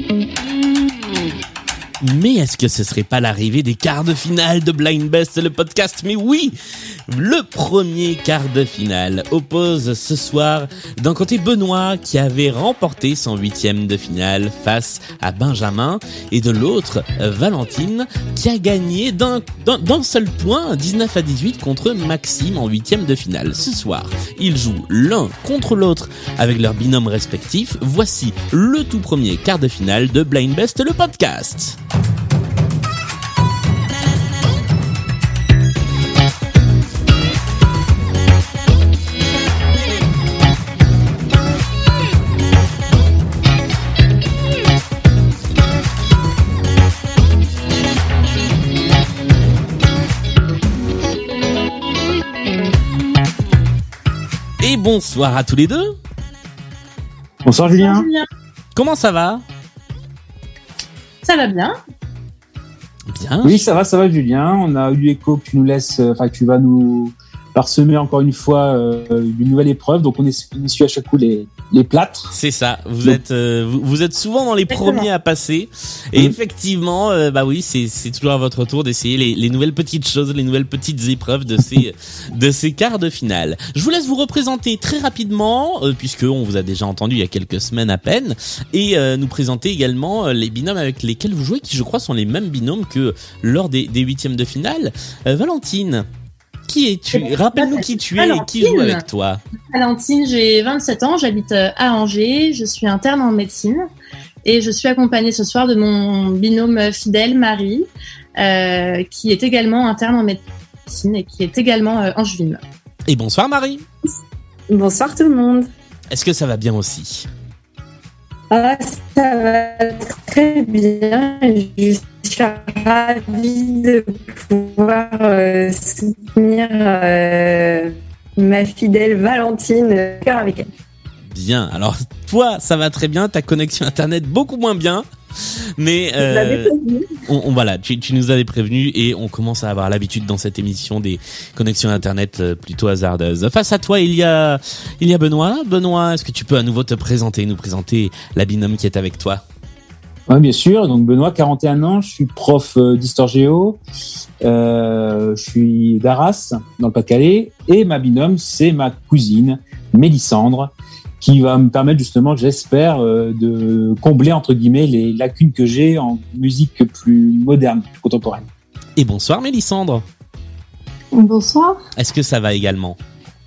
Mais est-ce que ce serait pas l'arrivée des quarts de finale de Blind Best, le podcast? Mais oui Le premier quart de finale oppose ce soir d'un côté Benoît qui avait remporté son huitième de finale face à Benjamin et de l'autre Valentine qui a gagné d'un seul point 19 à 18 contre Maxime en huitième de finale. Ce soir, ils jouent l'un contre l'autre avec leurs binômes respectifs. Voici le tout premier quart de finale de Blind Best, le podcast. Et bonsoir à tous les deux. Bonsoir Julien. Comment ça va? Ça va bien. Bien. Oui, ça va, ça va Julien. On a eu l'écho que tu nous laisses, euh, enfin tu vas nous parsemer encore une fois euh, une nouvelle épreuve. Donc on, est, on essuie à chaque coup les, les plâtres. C'est ça. Vous Donc- êtes euh, vous, vous êtes souvent dans les Exactement. premiers à passer. Et Mhm. effectivement, euh, bah oui, c'est c'est toujours à votre tour d'essayer les, les nouvelles petites choses, les nouvelles petites épreuves de ces de ces quarts de finale. Je vous laisse vous représenter très rapidement, euh, puisque on vous a déjà entendu il y a quelques semaines à peine, et euh, nous présenter également euh, les binômes avec lesquels vous jouez, qui je crois sont les mêmes binômes que lors des, des huitièmes de finale. Euh, Valentine. Qui es-tu? Rappelle-nous qui tu es et qui joue Valentine. avec toi. Valentine, j'ai 27 ans, j'habite à Angers, je suis interne en médecine et je suis accompagnée ce soir de mon binôme fidèle, Marie, euh, qui est également interne en médecine et qui est également euh, angevine. Et bonsoir Marie. Bonsoir tout le monde. Est-ce que ça va bien aussi? Ah, ça va très bien. Je suis ravie de pouvoir euh, soutenir euh, ma fidèle Valentine, euh, cœur avec elle. Bien. Alors toi, ça va très bien. Ta connexion internet beaucoup moins bien. Mais euh, on, on- voilà, tu, tu nous avais prévenu et on commence à avoir l'habitude dans cette émission des connexions internet plutôt hasardeuses. Face à toi, il y a il y a Benoît. Benoît, est-ce que tu peux à nouveau te présenter, nous présenter la binôme qui est avec toi? Oui, bien sûr. Donc Benoît, 41 ans, je suis prof euh, d'histoire géo. Euh, je suis d'Arras, dans le Pas-de-Calais, et ma binôme, c'est ma cousine Mélissandre, qui va me permettre justement, j'espère, euh, de combler entre guillemets les lacunes que j'ai en musique plus moderne, plus contemporaine. Et bonsoir Mélissandre. Bonsoir, Est-ce que ça va également?